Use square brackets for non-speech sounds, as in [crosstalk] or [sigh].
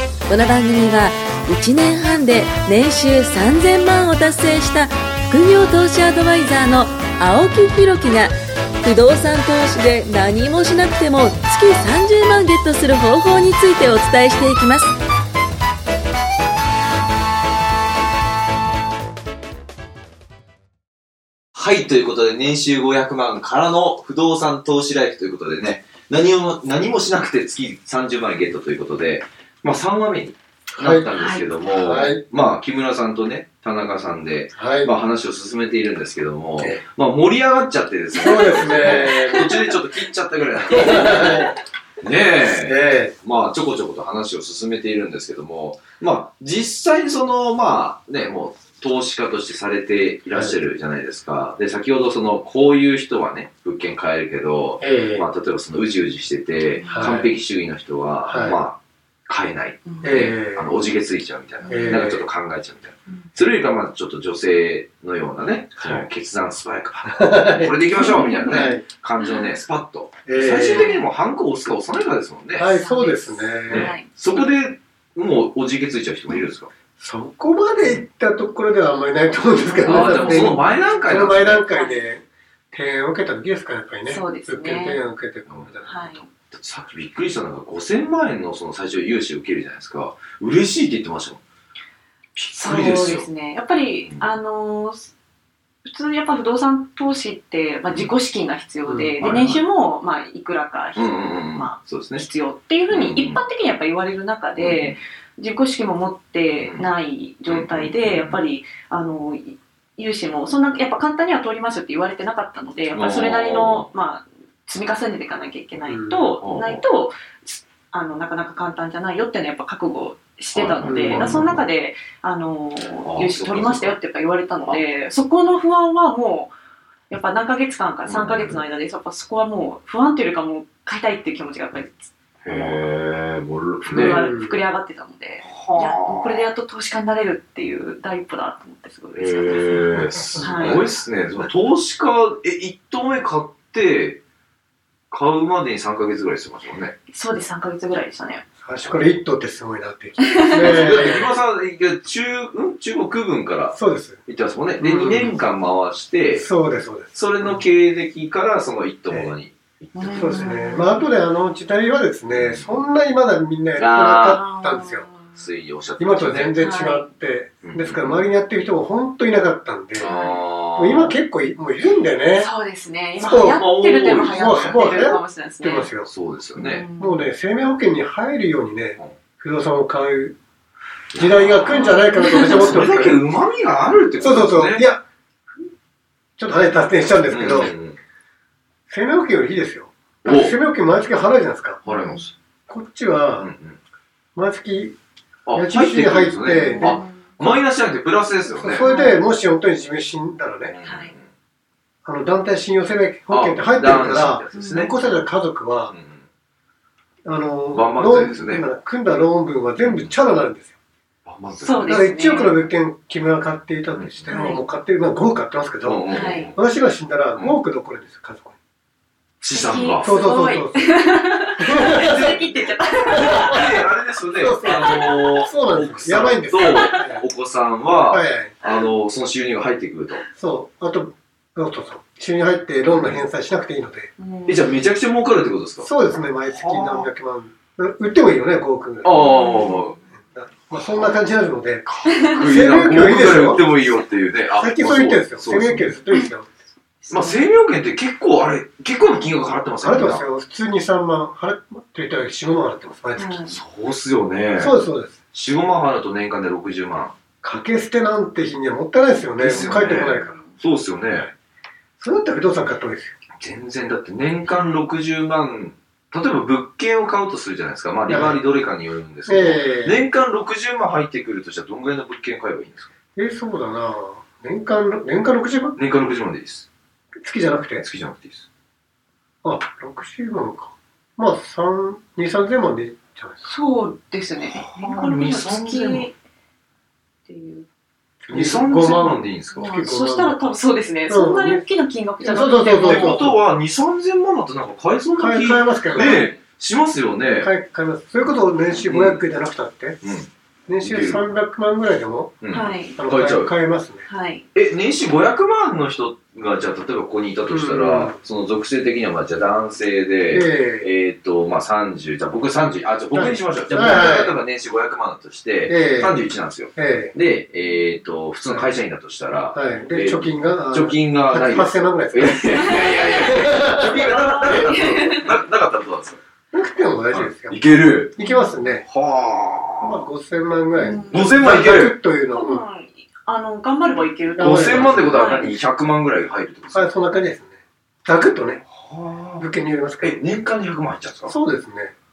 この番組は1年半で年収3000万を達成した副業投資アドバイザーの青木弘樹が不動産投資で何もしなくても月30万ゲットする方法についてお伝えしていきますはい、ということで、年収500万からの不動産投資ライフということでね、何を、何もしなくて月30万円ゲットということで、まあ3話目になったんですけども、はいまあ木村さんとね、田中さんで、はい。まあ話を進めているんですけどもええ、まあ盛り上がっちゃってですね、そうで [laughs] すね。途中でちょっと切っちゃったぐらいなんですけどもねえ、えまあ、ちょこちょこと話を進めているんですけども、まあ、実際にその、まあ、ね、もう、投資家としてされていらっしゃるじゃないですか。で、先ほどその、こういう人はね、物件買えるけど、えええまあ、例えばその、うじうじしてて、はい完璧主義の人は、はいまあ、買えない。ええあの、おじけついちゃうみたいな。ええなんかちょっと考えちゃうみたいな。うんそれよりか、まあ、ちょっと女性のようなね、そはのい決断素 [laughs] 早く、はいこれでいきましょうみたいなね、はい感じのね、スパッと。ええ最終的にもう、ハンコを押すか押さないかですもんね。はい、そうですね。はいそこでもうおじけついちゃう人もいるんですかそこまで行ったところではあんまりないと思うんですけどああ、でもそのね。前段そ階なのんで前段階で、提案を受けた時ですから、やっぱりね。そうですね物件提案を受けて、こうだはい。すさっきびっくりしたのが5000万円のその最初融資を受けるじゃないですか。嬉しいって言ってましたもん。そうびっくりでですよ。すね。やっぱり、うんあのー普通にやっぱ不動産投資って、まあ、自己資金が必要うで、んではいはい年収も、まあ、いくらか必う要,、んうんうん。まそうですあ、ね。必要っていうふううんに一般的にやっぱ言われる中で、自己資金も持ってない状態で、うんやっぱりあのい融資もそんなやっぱ簡単には通りますよって言われてなかったのでやっぱりそれなりの、まあ、積み重ねていかなきゃいけないと、うんないとあのなかなか簡単じゃないよっていうのはやっぱ覚悟してたので、うんだからその中であのあ融資取りましたよってやっぱ言われたのでそこの不安はもうやっぱ何ヶ月間か3ヶ月の間でやっぱそこはもう不安というよりかもう買いたいっていう気持ちがやっぱりへぇー、ボル膨れね。上がうん膨れ上がってたので。いやもうはこれでやっと投資家になれるっていう第一歩だと思ってすごいへ嬉しかったです。ー、すごいっすね。その投資家、え、一棟目買って、買うまでに3ヶ月ぐらいしてましたもんね。そうです、3ヶ月ぐらいでしたね。最初から一棟ってすごいなって気がしだって [laughs] 木ま村さん、いや中、うん中国軍からすね。そうです。行ってますもんね。で、うん2年間回して、そうです、そうです。それの経歴からその一等物に。そうですね。まあ、あとで、あの、時代はですね、そんなにまだみんなやってなかったんですよ。推移をおっしゃって今ましとたはね全然違って、ですから周りにやってる人も本当いなかったんで、あもうー今結構いもういるんでね、そうですね。今流そう行ってるでも流行ってるかもしれないです知っねて。ますよ。そうですよね。もうね、生命保険に入るようにねうん、不動産を買う時代が来るんじゃないかなと私は思ってそまれすだかけら。旨味があるってこそうとそでうすね。そう。いや、ちょっと話脱線しちゃうんですけど、うん生命保険よりいいですよ。おだって生命保険毎月払うじゃないですか。払います。こっちうんうは、ん毎月、あ、家賃入ってくるんです入ってね。あ、マイナスじゃなくてプラスですよね。それでもし本当に自分死んだらね、はいあの団体信用生命あ保険って入ってるかダウンら、ですね。残された家族は、うんうんあの、万々ロ歳ーンですね今組んだローン分は全部チャラになるんですよ。あまずそうだでかすら1ね億の物件、木村買っていたとしても、はいもう買って、まあ5億買ってますけうんど、うんうんはい私が死んだらうん5億残るんですよ、家族に。資産が。すごそいうそうそうそう。素敵って言っちゃった。であれですよね。そうそうあのーそうなんですよ。やばいんですよ。奥さんはいとお子さんは、はいはい。あの、その収入が入ってくると。そう。あと、そうそうそう。収入入ってローンの返済しなくていいので。え、じゃあめちゃくちゃ儲かるってことですかそうですね、毎月何百万。売ってもいいよね、5億ぐらあい。あ、まあ、そんな感じになるので、生命保生命保険はいいでしょ言ってもいいよっていうね。あ最近そう言ってるんですよ。そう生そ命う保険ずっといいですよ。まあ、生命保険って結構あれ、結構の金額払ってますよ払っね。てますよ。普通に3万払っていたら4、5万払ってます、毎月。そうっすよね。そうです、そうです。 4、5万払うと年間で60万。掛け捨てなんて日にはもったいないですよね。ですよね帰ってこないから。そうっすよね。それだったら不動産買った方がいいですよ。全然、だって年間60万、例えば物件を買うとするじゃないですか。まあ、利回りどれかによるんですけど、ええ年間60万入ってくるとしたらどんぐらいの物件買えばいいんですかえーそうだな年間、年間60万年間60万でいいです。月じゃなくて月じゃなくていいです。あ、60万か。まあ、3、2、3000万でいいじゃないですか。そうですね。はあ月っていう。 2、3千万でいいんですかまっあ結構そしたら多分そうですね、んそんなに大きな金額じゃなそくうてそうそうてそうことは、2、3千万だとなんか買えそうな買い気買えますからね。ねしますよね。買い買います。それこそ年収500円じゃなくたって、年収いける300万ぐらいでも、うんうんはいあの買えちゃう買買えますね。はいえ、年収500万の人が、じゃあ、例えばここにいたとしたうらん、その属性的には、まあ、じゃあ男性で、えええっと、まあ30、じゃあ僕30、あ、じゃあ僕にしましょう。じゃはいあはい僕が例えば年収500万だとして、ええ31なんですよ。ええで、えっと、普通の会社員だとしたら、はい。えで、え貯金が、貯金がないです。 8000万ぐらいいでやすいね。やいやいや、貯 [laughs] 金がなかったらどうななかったらどうなんですかなくても大丈夫ですよい。ける。いきますね。まはあ、5000万ぐらい。うんあ。5000万いける。 100という多のは、分あの頑張ればいけると思います5000万ってことははい何 ?100 万ぐらい入るってことですかはい、そんな感じですね。ざくっとね、はあ物件によりますけえ、年間で100万入っちゃうんですど。かそうですね。